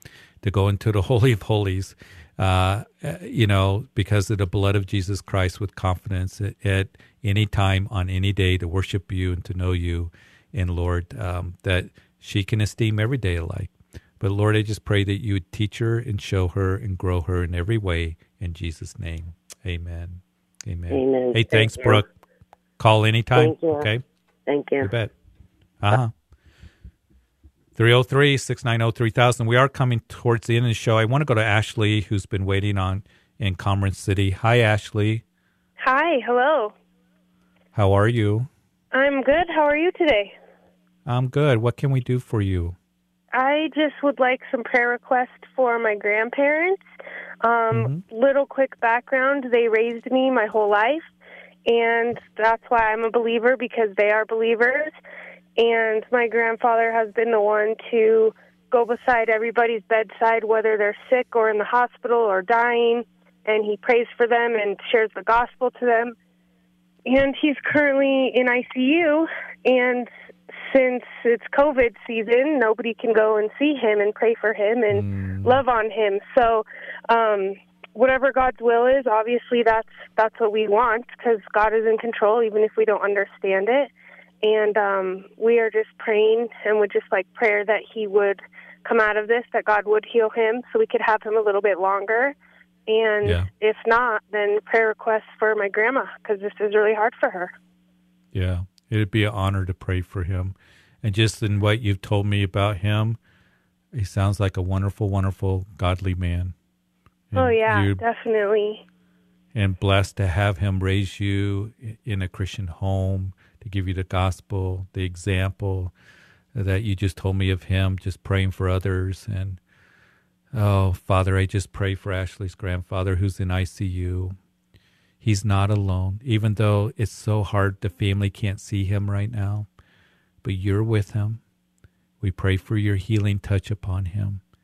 to go into the holy of holies, uh, uh, you know, because of the blood of Jesus Christ with confidence at, at any time on any day to worship you and to know you. And Lord, um, that she can esteem every day alike. But Lord, I just pray that you would teach her and show her and grow her in every way. In Jesus' name, amen. Amen. Amen. Hey, thanks. Brooke. Call anytime. Thank you. Okay. Thank you. You bet. Uh huh. 303 690 3000. We are coming towards the end of the show. I want to go to Ashley, who's been waiting on in Commerce City. Hi, Ashley. Hi, hello. How are you? I'm good. How are you today? I'm good. What can we do for you? I just would like some prayer requests for my grandparents. Um, Little quick background they raised me my whole life, and that's why I'm a believer because they are believers. And my grandfather has been the one to go beside everybody's bedside, whether they're sick or in the hospital or dying, and he prays for them and shares the gospel to them. And he's currently in ICU, and since it's COVID season, nobody can go and see him and pray for him and love on him. So, um, whatever God's will is, obviously that's that's what we want because God is in control, even if we don't understand it. And um, we are just praying and would just like prayer that he would come out of this, that God would heal him, so we could have him a little bit longer. And Yeah. if not, then prayer requests for my grandma because this is really hard for her. Yeah, it'd be an honor to pray for him. And just in what you've told me about him, he sounds like a wonderful, wonderful, godly man. Oh yeah, definitely. and blessed to have him raise you in a Christian home, to give you the gospel, the example that you just told me of him, just praying for others. And oh, Father, I just pray for Ashley's grandfather who's in ICU. He's not alone, even though it's so hard the family can't see him right now, but you're with him. We pray for your healing touch upon him.